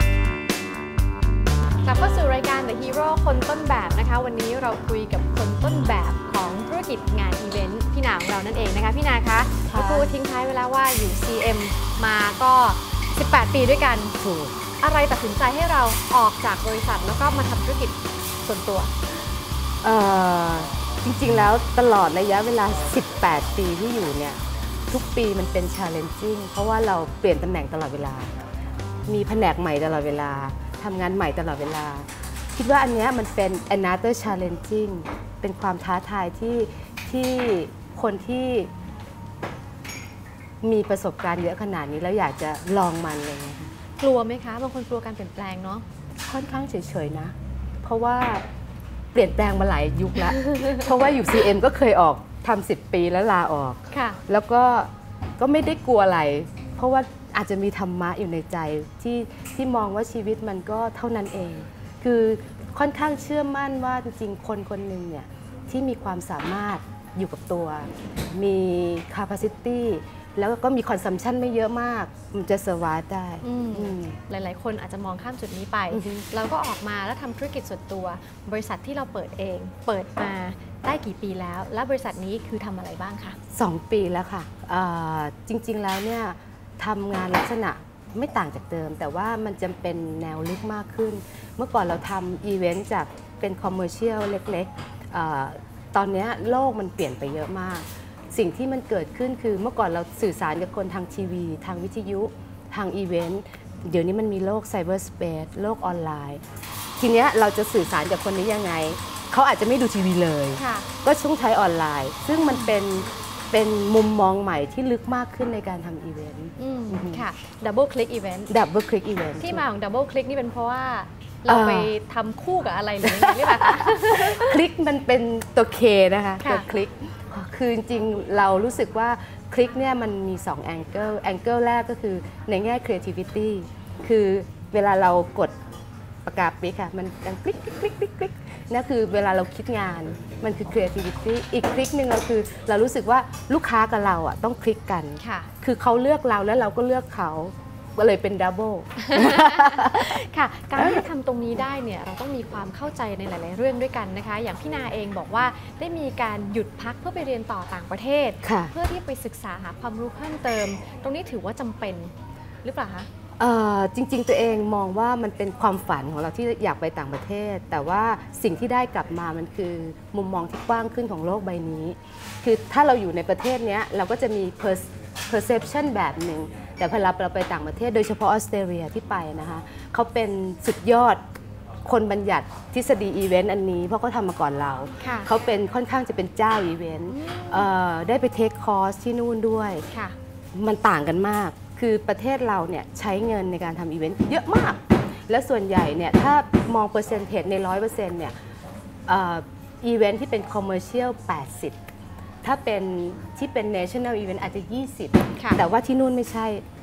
กลับเข้าสู่รายการ The Hero คนต้นแบบนะคะ วันนี้เราคุยกับคนต้นแบบของธุรกิจงานอีเวนต์พี่นาของเรานั่นเองนะคะ พี่นาคะค่ะเมื่อครูทิ้งท้ายไว้แล้วว่าอยู่ CM มาก็ 18 ปีด้วยกัน ถูก อะไรตัดสินใจให้เราออกจากบริษัทแล้วก็มาทำธุรกิจส่วนตัว เอ่อจริงๆแล้วตลอดระยะเวลา 18 ปีที่อยู่เนี่ย ทุกปีมันเป็น challenging เพราะว่าเราเปลี่ยนตำแหน่งตลอดเวลา มีแผนกใหม่ตลอดเวลาทำงานใหม่ตลอดเวลา คิดว่าอันเนี้ยมันเป็น another challenging เป็นความท้าทายที่ที่คนที่มีประสบการณ์เยอะขนาดนี้แล้วอยากจะลองมันอะไรเลยค่ะกลัวไหมคะบางคนกลัวการเปลี่ยนแปลงเนาะค่อนข้างเฉยๆนะ เพราะว่าเปลี่ยนแปลงมาหลายยุคแล้ว เพราะว่าอยู่ CM ก็เคยออก ทำสิปีแล้วลาออก ค่ะ แล้วก็ก็ไม่ได้กลัวอะไร เพราะว่าอาจจะมีธรรมะอยู่ในใจที่ที่มองว่าชีวิตมันก็เท่านั้นเอง คือค่อนข้างเชื่อมั่นว่าจริงๆ คนคนหนึ่งเนี่ยที่มีความสามารถอยู่กับตัว มี capacity แล้วก็มี consumption ไม่เยอะมาก มันจะ survive ได้อืม อืม หลาย ๆ คนอาจจะมองข้ามจุดนี้ไป อือฮึเราก็ออกมาแล้วทำธุรกิจส่วนตัว บริษัทที่เราเปิดเอง เปิดมา ได้กี่ปีแล้ว และบริษัทนี้คือทำอะไรบ้างคะสองปีแล้วค่ะจริงๆแล้วเนี่ยทำงานลักษณะไม่ต่างจากเดิม แต่ว่ามันจะเป็นแนวลึกมากขึ้น เมื่อก่อนเราทำอีเวนต์จากเป็นคอมเมอร์เชียลเล็กๆตอนนี้โลกมันเปลี่ยนไปเยอะมาก สิ่งที่มันเกิดขึ้นคือเมื่อก่อนเราสื่อสารกับคนทางทีวี ทางวิทยุทางอีเวนต์เดี๋ยวนี้มันมีโลกไซเบอร์สเปซโลกออนไลน์ ทีเนี้ยเราจะสื่อสารกับคนนี้ยังไง เขาอาจจะไม่ดูทีวีเลยค่ะก็ต้องใช้ออนไลน์ ซึ่งมันเป็นเป็นมุมมองใหม่ที่ลึกมากขึ้นในการทำอีเวนต์อืมอือฮึค่ะ Double Click Event ดับเบิลคลิกอีเวนต์ที่มาของ Double Click นี่เป็นเพราะว่าเราอ่าไปทำคู่กับอะไรหรือยังไงหรือเปล่าคะคลิกมันเป็นตัวเคนะคะค่ะตัวคลิกคือจริงๆเรารู้สึกว่าคลิกเนี่ยมันมี2แองเกิลแองเกิลแรกก็คือในแง่ creativity คือเวลาเรากดปากกาปิ๊กค่ะ มันดังคลิกคลิกคลิกคลิกคลิก นั่นคือเวลาเราคิดงาน มันคือ creativity อีกคลิกหนึ่งเราคือ เรารู้สึกว่าลูกค้ากับเราอะต้องคลิกกันค่ะ คือเขาเลือกเราแล้วเราก็เลือกเขาก็เลยเป็นดับเบิลค่ะ การที่จะทำตรงนี้ได้เนี่ยเราต้องมีความเข้าใจในหลาย ๆ เรื่องด้วยกันนะคะ อย่างพี่นาเองบอกว่าได้มีการหยุดพักเพื่อไปเรียนต่อต่างประเทศค่ะเพื่อที่ไปศึกษาหาความรู้เพิ่มเติม ตรงนี้ถือว่าจำเป็นหรือเปล่าคะเอ่อ จริงๆ ตัวเองมองว่ามันเป็นความฝันของเราที่อยากไปต่างประเทศ แต่ว่าสิ่งที่ได้กลับมามันคือมุมมองที่กว้างขึ้นของโลกใบนี้ คือถ้าเราอยู่ในประเทศเนี้ยเราก็จะมี per- perception แบบหนึ่งแต่พอเราเราไปต่างประเทศ โดยเฉพาะออสเตรเลียที่ไปนะคะเขาเป็นสุดยอดคนบัญญัติทฤษฎีอีเวนต์อันนี้ เพราะเขาทำมาก่อนเราค่ะเขาเป็นค่อนข้างจะเป็นเจ้าอีเวนต์เอ่อได้ไปเทคคอร์สที่นู่นด้วยค่ะมันต่างกันมาก คือประเทศเราเนี่ยใช้เงินในการทำอีเวนต์เยอะมาก และส่วนใหญ่เนี่ยถ้ามองเปอร์เซ็นต์เทในร้อยเปอร์เซ็นต์เนี่ยเอ่ออีเวนต์ที่เป็นคอมเมอร์เชียล80 ถ้าเป็นที่เป็น national event อาจจะค่ะ20 แต่ว่าที่นู่นไม่ใช่